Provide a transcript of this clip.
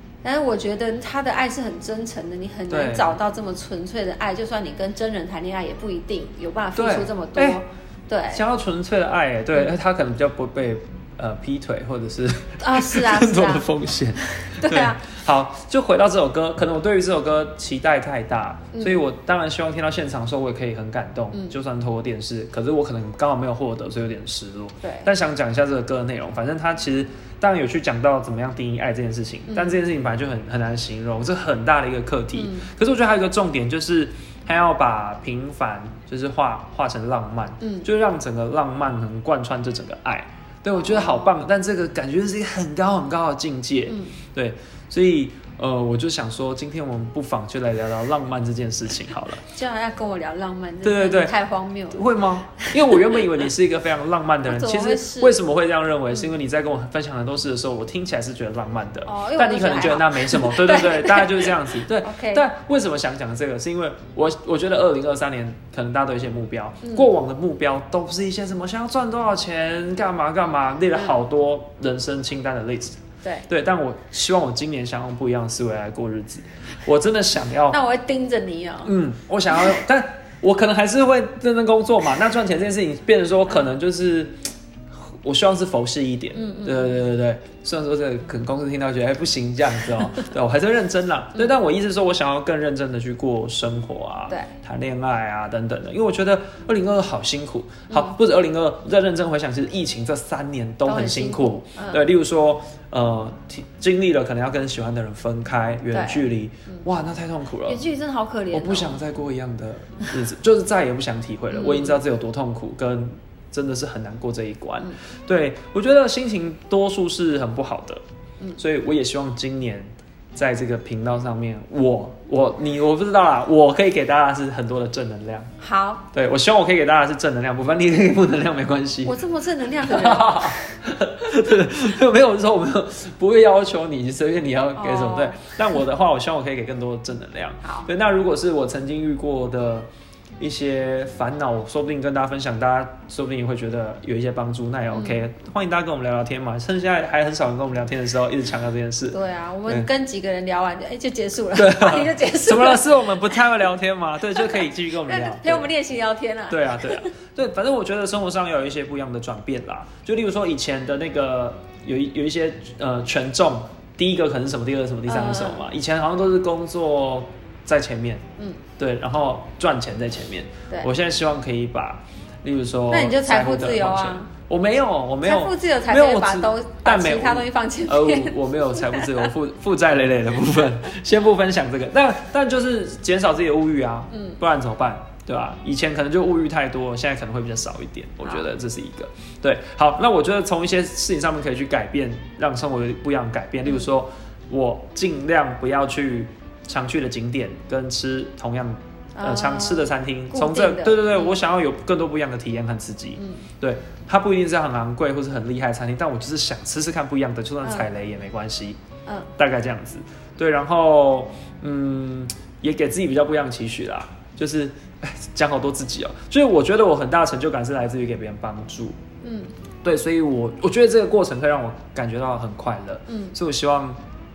但是我觉得他的爱是很真诚的，你很对难找到这么纯粹的爱。就算你跟真人谈恋爱，也不一定有办法付对出这么多。哎对想要纯粹的爱耶，对，嗯他可能比较不会被呃劈腿或者是 啊，是啊，更是多的啊，风险。 对啊，好，就回到这首歌，可能我对于这首歌期待太大，嗯所以我当然希望听到现场的时候，我也可以很感动，嗯就算透过电视，可是我可能刚好没有获得，所以有点失落。对但想讲一下这个歌的内容，反正它其实当然有去讲到怎么样定义爱这件事情，嗯但这件事情本来就很很难形容，这很大的一个课题。嗯可是我觉得还有一个重点就是。他要把平凡就是化化成浪漫，嗯就让整个浪漫能贯穿这整个爱。对，我觉得好棒，但这个感觉是一个很高很高的境界。嗯对，所以呃，我就想说，今天我们不妨就来聊聊浪漫这件事情好了，竟然要跟我聊浪漫，对对真的对太荒谬了。会吗？因为我原本以为你是一个非常浪漫 的人，我怎其么会实是嗯为什么会这样认为？是因为你在跟我分享很多事的时候，我听起来是觉得浪漫的，哦因为我但都你可能觉觉得得那没 什么。对对对，大家就是这样子。对 OK 但为什么想讲这个？是因为我我觉得二零二三年可能大家都有一些目标，嗯过往的目标都是一些什么想要赚多少钱、干嘛干嘛，列了好多人生清单的 list。对，对，但我希望我今年想用不一样的思维来过日子。我真的想要，那我会盯着你哦。嗯，我想要，但我可能还是会认真工作嘛。那赚钱这件事情，变成说可能就是。我希望是佛系一点。嗯嗯对对对对对。虽然说这个可能公司听到觉得哎不行这样子 哦、对我还是认真啦。对，但我意思是说我想要更认真的去过生活啊，嗯对，谈恋爱啊等等的，因为我觉得二零二好辛苦，嗯好不止二零二，再认真回想，其实疫情这三年都都很很辛辛苦。苦嗯对，例如说呃经经历了可能要跟喜欢的人分开，远对嗯距离，哇那太痛苦了远。距离真的好可怜、哦。我不想再过一样的日 子，就是再也不想体会了。嗯我已经知道这有多痛苦，跟真的是很难过这一关。嗯对我觉得心情多数是很不好的，嗯所以我也希望今年在这个频道上面，我我你我不知道啦，我可以给大家是很多的正能量。好，对我希望我可以给大家是正能量部分，你可以负能量没关系。 我这么正能量的人，没有说我没有不会要求你随便你要给什么哦对，但我的话，我希望我可以给更多的正能量。好对，那如果是我曾经遇过的一些烦恼，我说不定跟大家分享，大家说不定也会觉得有一些帮助，那嗯也 OK、欢迎大家跟我们聊聊天嘛，趁现在还很少人跟我们聊天的时候，一直强调这件 事。对啊，我对们跟几个人聊完就哎、就结束了对，啊话题就结束怎么了？了，是我们不太会聊天吗？对，就可以继续跟我们聊那。 陪我们练习聊天啊。对啊，对啊，对，反正我觉得生活上有一些不一样的转变啦。就例如说以前的那个有一有一些呃权重，第一个可能是什么，第二个是什么，第三个是什么嘛。以前好像都是工作在前面，嗯，对，然后赚钱在前面。对我现在希望可以把，例如说，那你就财富的自由啊往前。我没有，我没有财富自由才没有可以我把只东把但没其他我东西放前呃，我面。我没有财务自由，负负债累累的部分， 先不分享这个。但但就是减少自己的物欲啊，嗯不然怎么办？对吧、以前可能就物欲太多，现在可能会比较少一点。我觉得这是一个对。好，那我觉得从一些事情上面可以去改变，让生活有不一样的改嗯变。例如说，我尽量不要去常去的景点跟吃同样呃啊常吃的餐厅，固从这定的对对对，嗯我想要有更多不一样的体验和刺激。 嗯，对，它不一定是很昂贵或是很厉害的餐厅，但我就是想吃吃看不一样的，就算踩雷也没关系，嗯，大概这样子。对，然后嗯，也给自己比较不一样的期许啦，就是哎讲好多自己哦、就是我觉得我很大的成就感是来自于给别人帮助，嗯对，所以我我觉得这个过程可以让我感觉到很快乐，嗯所以我希望，